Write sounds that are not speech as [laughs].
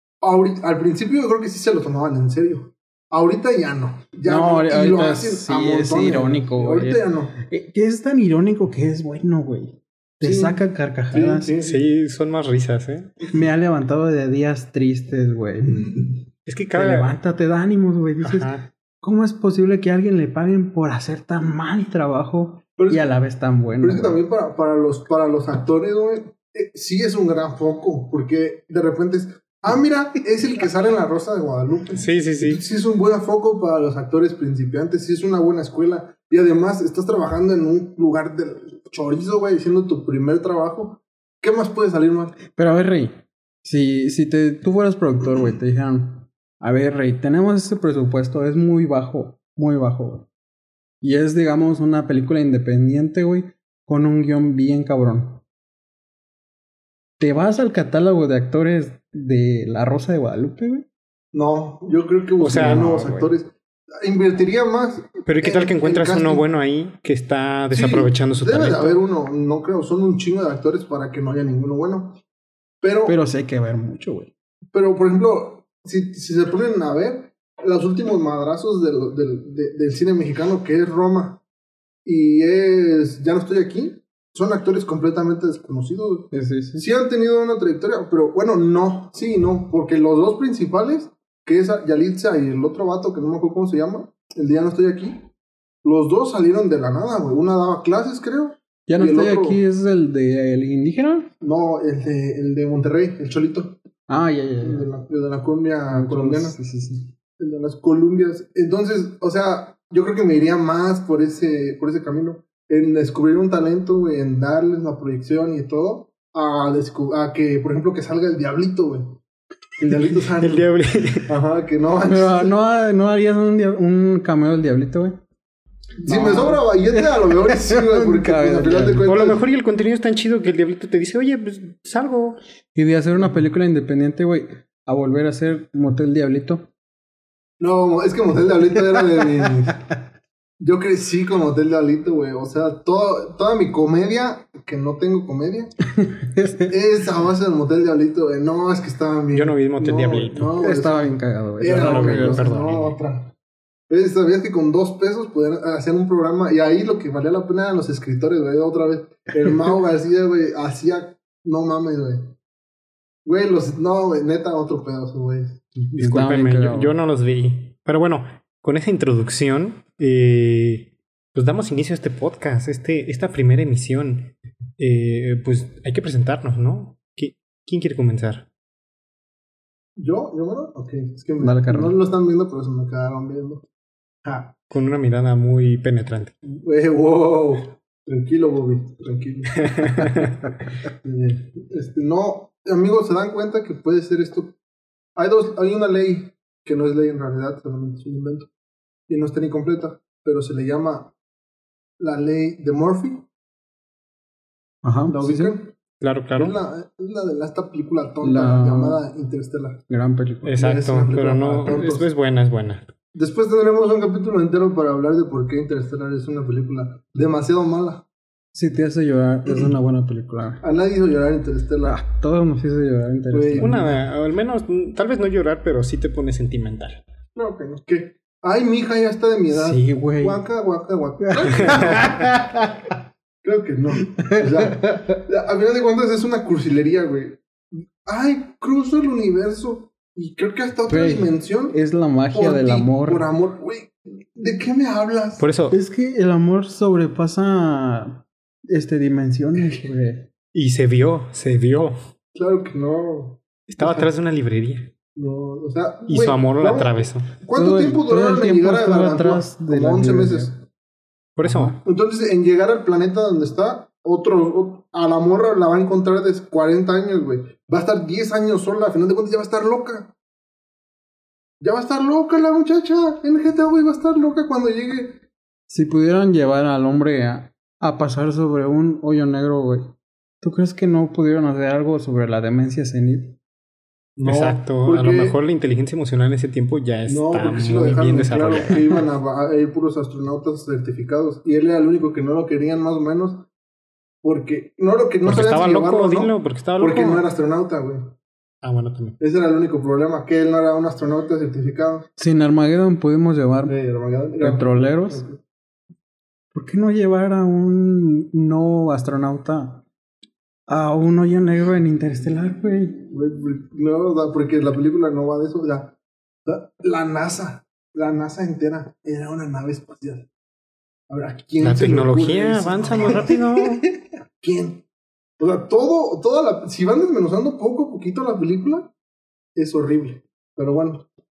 ahori- al principio yo creo que sí se lo tomaban en serio. Ahorita ya no. Ya No, y ahorita lo hacen sí a es montones. irónico, güey. Ahorita ya [laughs] no. Eh, Que es tan irónico que es bueno, güey. Te Sí. saca carcajadas. Sí, son más risas, ¿eh? Me ha levantado de días tristes, güey. Es que Te cada... levanta, te da ánimos, güey. Dices, Ajá. ¿cómo es posible que a alguien le paguen por hacer tan mal trabajo Pero es- y a la vez tan bueno? Pero es que güey? también para, para, los, para los actores, güey, eh, sí es un gran foco, porque de repente es, ah, mira, es el que sale en La Rosa de Guadalupe. Sí, sí, sí. Entonces, sí es un buen foco para los actores principiantes, sí es una buena escuela. Y además, estás trabajando en un lugar del chorizo, güey, haciendo tu primer trabajo. ¿Qué más puede salir mal? Pero a ver, Rey, si, si te, tú fueras productor, güey, te dijeran, a ver, Rey, tenemos este presupuesto, es muy bajo, muy bajo, güey. Y es, digamos, una película independiente, güey, con un guión bien cabrón. ¿Te vas al catálogo de actores de La Rosa de Guadalupe, güey? No, yo creo que buscaría sea, no, nuevos güey. actores. Invertiría más. Pero ¿y qué tal que en- en encuentras uno casting. bueno ahí que está Sí, desaprovechando su Debe de talento? haber uno, no creo, son un chingo de actores para que no haya ninguno bueno. Pero, pero, Pero sé que ver mucho, güey. por ejemplo, si, si se ponen a ver los últimos madrazos del, del- de- del cine mexicano, que es Roma y es Ya no estoy aquí, son actores completamente desconocidos. güey. Sí, sí, sí. Sí han tenido una trayectoria, pero bueno, no, sí, no, porque los dos principales, que es Yalitza y el otro vato que no me acuerdo cómo se llama, el día no estoy aquí, los dos salieron de la nada, güey. Una daba clases, creo. Ya no Y el estoy otro- aquí, es el de El Indígena. No, el de, el de Monterrey, el Cholito, Ah, ya, ya, el [laughs] de ya. la, el de la cumbia colombiana, Sí, sí, sí. el de las Columbias. Entonces, o sea, yo creo que me iría más por ese, por ese camino. En descubrir un talento, güey, en darles la proyección y todo. A, descu- a que, por ejemplo, que salga el diablito, güey. El diablito sale. [laughs] El diablo. [laughs] Ajá, que no. [laughs] Pero ah, no, no harías un, dia- un cameo del diablito, güey. Si No. me sobra billete, a lo mejor sí, güey, porque pues, al final de [laughs] O a lo cuentas. mejor y el contenido es tan chido que el diablito te dice, oye, pues salgo. Y de hacer una película independiente, güey, a volver a hacer Motel Diablito. No, es que Motel Diablito era de mi. Yo crecí con Motel Diablito, güey. O sea, todo, toda mi comedia, que no tengo comedia, es a base del Motel Diablito, güey. No, es que estaban bien. Yo no vi Motel No, Diablito. [laughs] No, güey, Estaba bien cagado, güey. Era Yo no lo vi, güey, o sea, perdón. No, otra. Es, Sabías que con dos pesos podían hacer un programa. Y ahí lo que valía la pena eran los escritores, güey. Otra vez. El Mau García, güey, hacía. No mames, güey. Güey, los. No, güey, neta, otro pedazo, güey. Estaba bien Discúlpenme, cagado, yo, yo güey. no los vi. Pero bueno, con esa introducción, eh, pues damos inicio a este podcast, este, esta primera emisión. Eh, pues hay que presentarnos, ¿no? ¿Qui- ¿Quién quiere comenzar? ¿Yo? ¿Yo, bueno? Ok. Es que me- Dale, carnal. no lo están viendo, pero se me quedaron viendo. Ja. Con una mirada muy penetrante. [laughs] Güey, [laughs] wow. Tranquilo, Bobby. Tranquilo. Eh, este, no, amigos, se dan cuenta que puede ser esto. Hay dos, hay una ley que no es ley en realidad, solamente es un invento y no está ni completa, pero se le llama la ley de Murphy. Ajá. ¿La sí, sí. ubican? Claro, claro. Es, la, es la de la- esta película tonta La- llamada Interstellar. Gran película. es Exacto, una película pero para no, tontos. es, es buena, es buena. Después tendremos un capítulo entero para hablar de por qué Interstellar es una película demasiado mala. Si te hace llorar, es una buena película. güey. A nadie hizo llorar Interstellar. Ah, todos nos hizo llorar. interesante. Una, al menos, mm, tal vez no llorar, pero sí te pone sentimental. No, que no. ¿Qué? Ay, mi hija ya está de mi edad. Sí, Ah, güey. Guaca, guaca, guaca. [laughs] Creo que no. O sea, ya, a final de cuentas es una cursilería, güey. Ay, cruzo el universo y creo que hasta otra Güey, dimensión. Es la magia por del ti, amor. Pues Por amor, güey. ¿De qué me hablas? Por eso, Es que el amor sobrepasa [laughs] este dimensiones, güey. y se vio, se vio. Claro que no. Estaba atrás de una librería No, o sea. y güey, su amor la vamos, atravesó. ¿Cuánto Todo el- tiempo todo el duraron en tiempo llegar a estuvo Garantúa? atrás de Como la 11 librería. meses. Por eso, Ajá. Entonces, en llegar al planeta donde está, otro, o- a la morra la va a encontrar de 40 años, güey. Va a estar 10 años sola, a final de cuentas ya va a estar loca. Ya va a estar loca la muchacha. En GTA, güey, va a estar loca cuando llegue. Si pudieran llevar al hombre a, a pasar sobre un hoyo negro, güey. ¿Tú crees que no pudieron hacer algo sobre la demencia senil? No, Exacto, a lo porque- mejor la inteligencia emocional en ese tiempo ya está No, porque sí lo muy bien dejaron claro desarrollada. que iban a, va- a ir puros astronautas certificados. Y él era el único que no lo querían, más o menos. Porque no lo que no porque sabían estaba si loco, llevarlo o no, dilo, porque estaba loco. Porque no era astronauta, güey. Ah, bueno, también. Ese era el único problema, que él no era un astronauta certificado. Sin Armageddon pudimos llevar Eh, Armagedón, era- petroleros. ¿Por qué no llevar a un no astronauta a un hoyo negro en Interestelar, güey? Güey, por- No, da- porque la película no va de eso. La, la, la NASA, la NASA entera era una nave espacial. Ahora, ¿quién? La se le ocurre tecnología eso? avanza muy rápido. ¿Quién? O sea, todo, toda la. Si van desmenuzando poco a poquito la película, es horrible. Pero bueno.